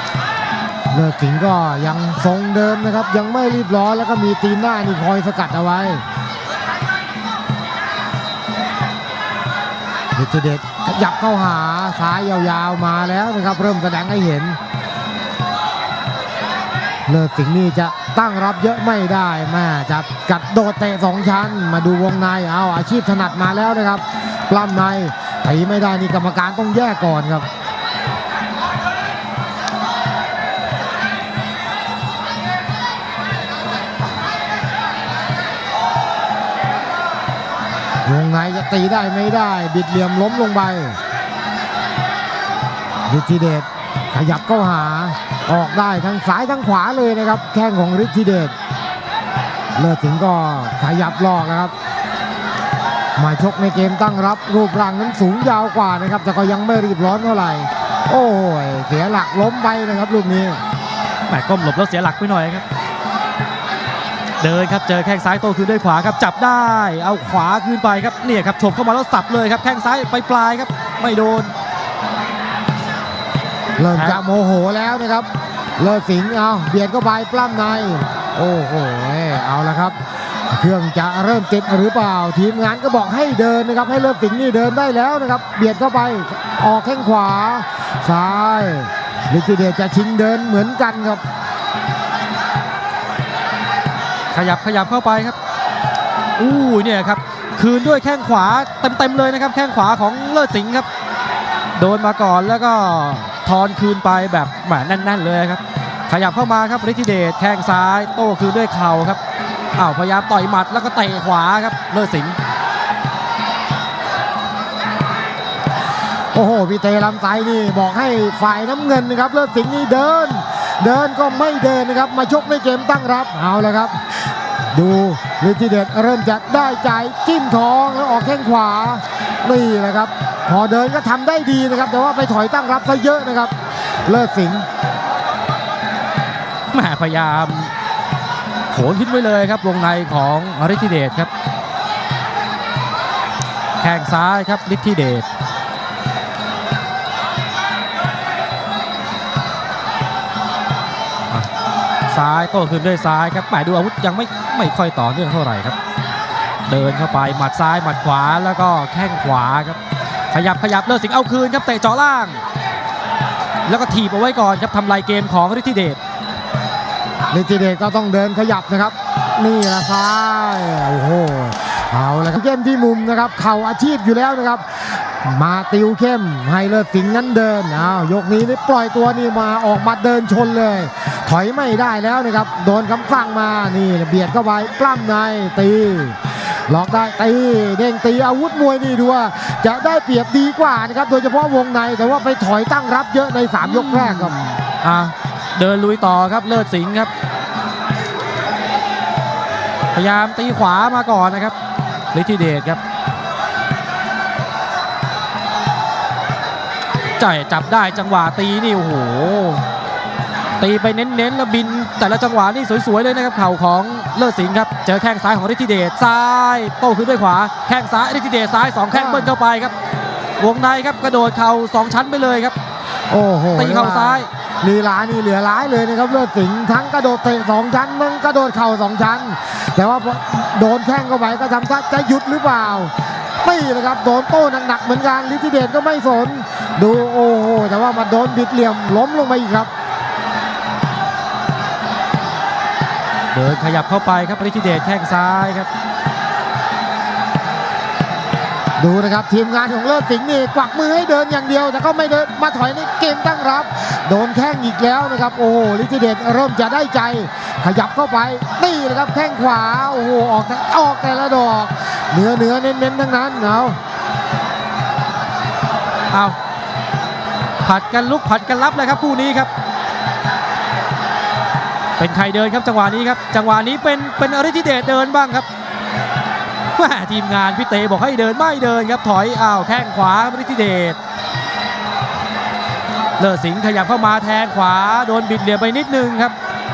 เลิกสิงห์ก็ยังทรงเดิมนะครับ ยังไม่รีบร้อนแล้วก็มีตีนหน้านี่คอยสกัดเอาไว้ฤทธิเดชขยับเข้าหาซ้ายยาวๆมาแล้วนะครับ เริ่มแสดงให้เห็น เลิกสิงห์นี่จะตั้งรับเยอะไม่ได้แม่จะกัดโดดเตะสองชั้น มาดูวงในเอาอาชีพถนัดมาแล้วนะครับปล้ำใน ตีไม่ได้นี่กรรมการต้องแยกก่อนครับวงในจะตีได้ไม่ได้ บิดเหลี่ยมล้มลงไปฤทธิเดชขยับเข้าหาออกได้ทั้งซ้ายทั้งขวาเลยนะครับ แข้งของฤทธิเดชเลิศสิงก็ขยับลอกนะครับ มาชกในเกมตั้งรับรูปร่างนั้นสูงยาวกว่านะครับ แต่ก็ยังไม่รีบร้อนเท่าไหร่ โอ้ยเสียหลักล้มไปนะครับลูกนี้แหมก้มหลบแล้วเสียหลักไปหน่อยครับ เดินครับเจอแข้งซ้ายโต้คืนด้วยขวาครับจับได้ เอาขวาคืนไปครับเนี่ยครับฉกเข้ามาแล้วสับเลยครับแข้งซ้ายไปปลายครับ ไม่โดน เริ่มจะโมโหแล้วนะครับ เลิศสิงห์เอาเบียดเข้าไปปล้ำใน โอ้โหเอาละครับ เครื่องจะเริ่มติดหรือเปล่า ทีมงานก็บอกให้เดินนะครับ ให้เลิศสิงห์นี่เดินได้แล้วนะครับ เบียดเข้าไปออกแข้งขวาซ้ายลิขิเดชจะชิงเดินเหมือนกันครับ ขยับขยับเข้าไปครับอู้เนี่ยครับ คืนด้วยแข้งขวาเต็มๆเลยนะครับ แข้งขวาของเลิศสิงห์ครับ โดนมาก่อนแล้วก็ทอนคืนไปแบบแหมแน่น ๆ เลยครับ ขยับเข้ามาครับฤทธิเดชแข้งซ้าย โต้คืนด้วยเข่าครับ อ้าวพยายามต่อยหมัดแล้วก็เตะขวาครับเลิศสิงห์โอ้โหพี่เตลำไส้นี่บอกให้ฝ่ายน้ำเงินนะครับ เลิศสิงห์นี่เดิน เดินก็ไม่เดินนะครับ มาชกในเกมตั้งรับเอาละครับ ดูฤทธิเดชเริ่มจะได้ใจจิ้มท้องแล้วออกแข้งขวานี่แหละครับ พอเดินก็ทำได้ดีนะครับ แต่ว่าไปถอยตั้งรับซะเยอะนะครับ เลิศสิงห์แหมพยายาม โขนขึ้นไว้เลยครับวงในของฤทธิเดชครับ แข้งซ้ายครับฤทธิเดชซ้ายโต้คืนด้วยซ้ายครับแหมดูอาวุธยังไม่ไม่ค่อยต่อเนื่องเท่าไหร่ครับ เดินเข้าไปหมัดซ้ายหมัดขวาแล้วก็แข้งขวาครับ ขยับขยับเลิศสิงเอาคืนครับเตะจาะล่าง แล้วก็ถีบเอาไว้ก่อนครับทำลายเกมของฤทธิเดช ฤทธิเดชก็ต้องเดินขยับนะครับ นี่แหละซ้ายโอ้โหเอาละครับเข้มที่มุมนะครับ เข่าอาชีพอยู่แล้วนะครับ มาติวเข้มให้เลิศสิงห์นั้นเดินอ้าวยกนี้นี่ปล่อยตัวนี่มาออกมาเดินชนเลย ถอยไม่ได้แล้วนะครับ โดนคำสั่งมานี่เบียดเข้าไปปล้ำในตีล็อกได้ตีเด้งตีอาวุธมวยนี่ดูว่า จะได้เปรียบดีกว่านะครับ โดยเฉพาะวงในแต่ว่าไปถอยตั้งรับเยอะในสามยกแรกครับอะ เดินลุยต่อครับเลิศสิงห์ครับ พยายามตีขวามาก่อนนะครับฤทธิเดชครับจ่ายจับได้จังหวะตีนี่โอ้โหตีไปเน้นๆแล้วบิน แต่ละจังหวะนี่สวยๆเลยนะครับเข่าของเลิศสิงห์ครับเจอแข้งซ้ายของฤทธิเดชซ้ายโต้ขึ้นด้วยขวาแข้งซ้ายฤทธิเดชซ้ายสองแข้งเบิ้ลเข้าไปครับวงในครับกระโดดเข่าสองชั้นไปเลยครับ โอ้โหตีเข่าซ้ายลีลานี่เหลือร้ายเลยนะครับเลือดสิงห์ทั้งกระโดดเตะสองชั้นทั้งกระโดดเข่าสองชั้น แต่ว่าพอโดนแข้งเข้าไปก็ทำท่าจะหยุดหรือเปล่าตีนะครับโดนโต้หนักๆเหมือนกันลิทธิเดชก็ไม่สน ดูโอ้โหแต่ว่ามาโดนบิดเหลี่ยมล้มลงไปอีกครับเดินขยับเข้าไปครับฤทธิเดชแข้งซ้ายครับ ดูนะครับทีมงานของเลิศสิงห์นี่กวักมือให้เดินอย่างเดียว แต่ก็ไม่เดินมาถอยในเกมตั้งรับ โดนแข้งอีกแล้วนะครับ โอ้โหลิทิเดชเริ่มจะได้ใจ ขยับเข้าไปนี่นะครับแข้งขวาโอ้โหออกแต่ออกแต่ละดอกเนื้อเนื้อเน้นๆทั้งนั้นเอาเอาผัดกันลุกผัดกันรับเลยครับคู่นี้ครับ เป็นใครเดินครับจังหวะนี้ครับ จังหวะนี้เป็นเป็นฤทธิเดชเดินบ้างครับ ทีมงานพี่เตบอกให้เดินไม่เดินครับถอยอ้าวแข้งขวาฤทธิเดชเลิศสิงห์ขยับเข้ามาแทงขวาโดนบิดเหลี่ยมไปนิดนึงครับ